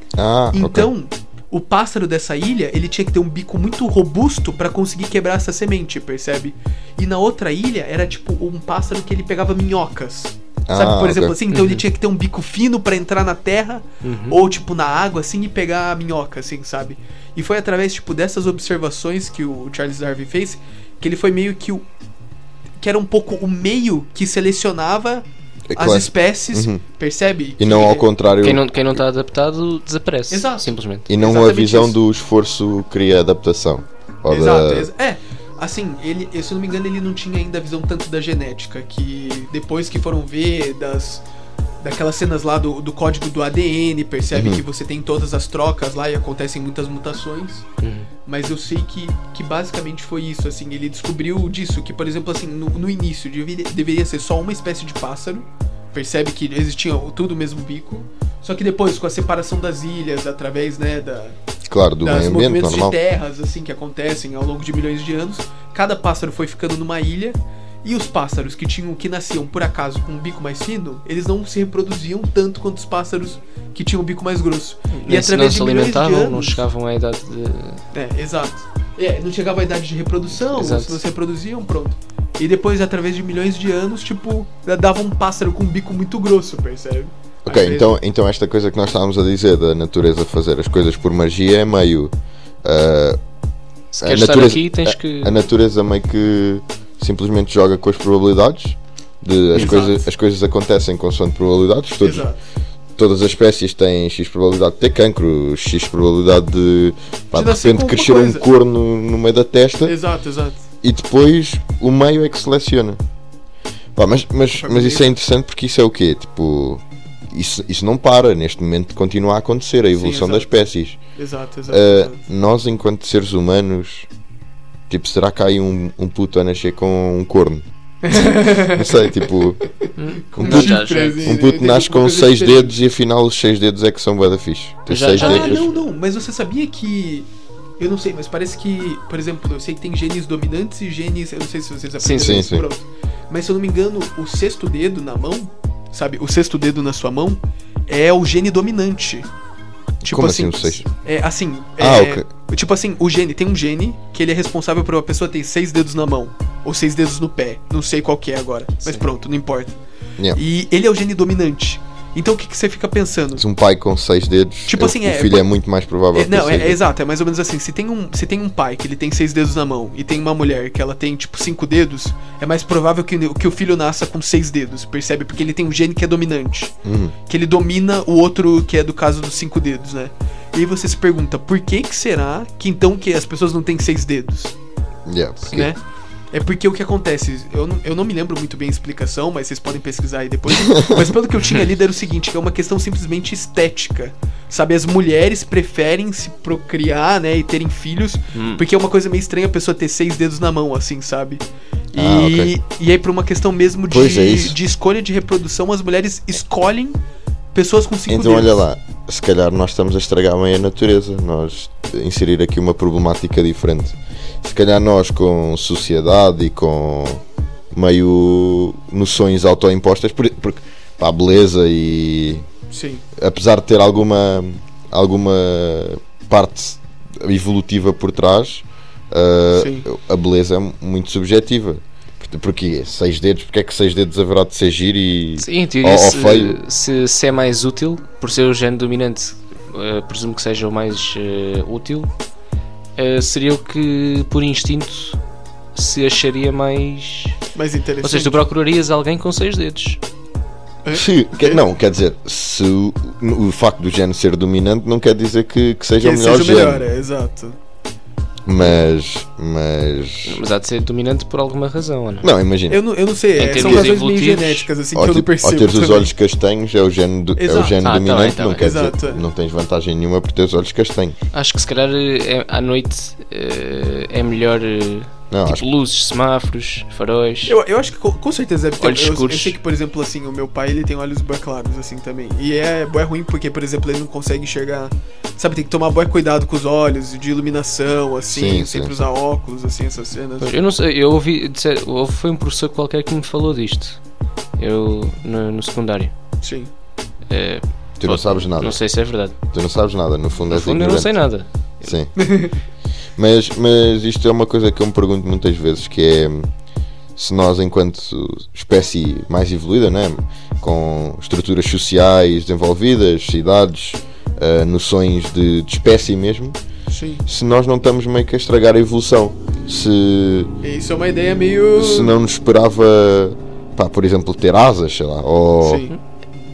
Ah, ok. Então, o pássaro dessa ilha, ele tinha que ter um bico muito robusto pra conseguir quebrar essa semente, percebe? E na outra ilha era tipo um pássaro que ele pegava minhocas. Sabe, Ah, por exemplo, ok. assim, então ele tinha que ter um bico fino pra entrar na terra ou tipo na água assim e pegar a minhoca, assim, sabe? E foi através tipo dessas observações que o Charles Darwin fez que ele foi meio que o que era um pouco o meio que selecionava É as claro. espécies, Uhum. percebe? E não ao contrário. Quem não está quem não tá adaptado desaparece. Exato. Simplesmente. E não a Exatamente visão isso. do esforço cria adaptação. Ou Exato, da- exa- é. Assim, ele, eu, se eu não me engano, ele não tinha ainda a visão tanto da genética, que depois que foram ver das daquelas cenas lá do, do código do ADN, percebe Uhum. que você tem todas as trocas lá e acontecem muitas mutações. Uhum. Mas eu sei que, que basicamente foi isso, assim, ele descobriu disso, que por exemplo, assim, no, no início deveria, deveria ser só uma espécie de pássaro, percebe que existia tudo o mesmo bico, só que depois, com a separação das ilhas, através, né, da, Claro, do das meio ambiente movimentos normal. de terras assim que acontecem ao longo de milhões de anos, cada pássaro foi ficando numa ilha e os pássaros que tinham que nasciam por acaso com um bico mais fino, eles não se reproduziam tanto quanto os pássaros que tinham o bico mais grosso. Nem se não se milhões alimentavam, não chegavam à idade de. É, exato. É, não chegava a idade de reprodução, Exato. se não se reproduziam, pronto. E depois, através de milhões de anos, tipo, dava um pássaro com um bico muito grosso, percebe? Às Ok, vezes- é então, então esta coisa que nós estávamos a dizer da natureza fazer as coisas por magia é meio. ah, Se A queres natureza- estar aqui, tens a- que. a natureza meio que simplesmente joga com as probabilidades. De as, Exato. coisas, as coisas acontecem consoante probabilidades. Todos, Exato. todas as espécies têm X probabilidade de ter cancro, X probabilidade de pá, De de nascer com repente alguma crescer coisa. um corno no meio da testa Exato, exato. e depois o meio é que seleciona. Pá, mas, mas, mas isso é interessante porque isso é o quê? Tipo, isso, isso não para, neste momento continua a acontecer a evolução das exato. espécies. Exato, exato. É, Uh, exato. nós, enquanto seres humanos, tipo, será que há aí um, um puto a nascer com um corno? não sei, tipo, um Não, puto, já- um puto nasce com seis dedos e afinal os seis dedos é que são bué da fixe. Tem Já- seis já- Ah, dedos. não, não, mas você sabia que. Eu não sei, mas parece que, por exemplo, eu sei que tem genes dominantes e genes. Eu não sei se vocês aprenderam sim, isso, sim. pronto. Mas se eu não me engano, o sexto dedo na mão, sabe? O sexto dedo na sua mão é o gene dominante. Tipo Como assim o sexto? É assim. Ah, é- ok. Tipo assim, o gene, tem um gene que ele é responsável por uma pessoa ter seis dedos na mão. Ou seis dedos no pé. Não sei qual que é agora. Mas Sim. pronto, não importa. Yeah. E ele é o gene dominante. Então o que, que você fica pensando? Se um pai com seis dedos, Tipo é- assim, o é- filho é muito mais provável É, que não, é, seja. é exato, é mais ou menos assim. Se tem, um, se tem um pai que ele tem seis dedos na mão e tem uma mulher que ela tem, tipo, cinco dedos, é mais provável que, o- que o filho nasça com seis dedos, percebe? Porque ele tem um gene que é dominante. Uhum. Que ele domina o outro que é do caso dos cinco dedos, né? E aí você se pergunta, por que que será que então que as pessoas não têm seis dedos? Yeah, porque- né? É porque o que acontece, eu não, eu não me lembro muito bem a explicação, mas vocês podem pesquisar aí depois. mas pelo que eu tinha lido era o seguinte, que é uma questão simplesmente estética. Sabe, as mulheres preferem se procriar, né, e terem filhos, Hum. porque é uma coisa meio estranha a pessoa ter seis dedos na mão, assim, sabe? E, Ah, ok. e aí, por uma questão mesmo de, Pois é, isso. de escolha de reprodução, as mulheres escolhem pessoas com cinco Então dedos. olha lá, se calhar nós estamos a estragar bem a natureza, nós inserir aqui uma problemática diferente. Se calhar nós com sociedade e com meio noções autoimpostas, por- porque pá, a beleza e Sim, apesar de ter alguma alguma parte evolutiva por trás, ah, Sim. a beleza é muito subjetiva. Porque- Porque seis dedos, porque é que seis dedos haverá de ser giro e Sim, em teoria, Ou- ou feio. se, se, se é mais útil, por ser o género dominante, eh, presumo que seja o mais eh, útil, eh, seria o que, por instinto, se acharia mais. mais interessante. Ou seja, tu procurarias alguém com seis dedos. É? Se- que- É? não, quer dizer, se o, o facto do género ser dominante não quer dizer que, que seja que o melhor seja o melhor, género. é, exato. Mas. Mas. Mas há de ser dominante por alguma razão, ou não? Não, imagina. Eu não, eu não sei, é, são termos razões meio evolutivos, genéticas, assim, Ao, que eu não tipo, ao percebo. teres os também. olhos castanhos é o género, do- é o Exato. género Ah, tá dominante, bem, tá não bem. quer Exato, é. dizer. Não tens vantagem nenhuma por teres olhos castanhos. Acho que se calhar eh, é- à noite eh, é melhor eh, Não, acho Tipo luzes, semáforos, faróis. Eu, eu acho que co- com certeza deve ter. Olhos eu, eu escuros. sei que, por exemplo, assim, o meu pai ele tem olhos bem claros, assim também. E é, é ruim porque, por exemplo, ele não consegue enxergar. Sabe, tem que tomar bué cuidado com os olhos, de iluminação, assim, Sim, sempre sim. usar óculos, assim, essas cenas. Pois, Eu não sei, eu ouvi, disser- houve- foi um professor qualquer que me falou disto. Eu, no, no secundário. Sim. É, que tu não sabes nada. Não sei se é verdade. Tu não sabes nada, no fundo No és fundo, eu não sei ignorante. nada. Sim. mas, mas isto é uma coisa que eu me pergunto muitas vezes, que é se nós, enquanto espécie mais evoluída, né, com estruturas sociais desenvolvidas, cidades, ah, noções de, de espécie mesmo, Sim. se nós não estamos meio que a estragar a evolução. Se, E isso é uma ideia meio. se não nos esperava, pá, por exemplo, ter asas, sei lá, ou Sim.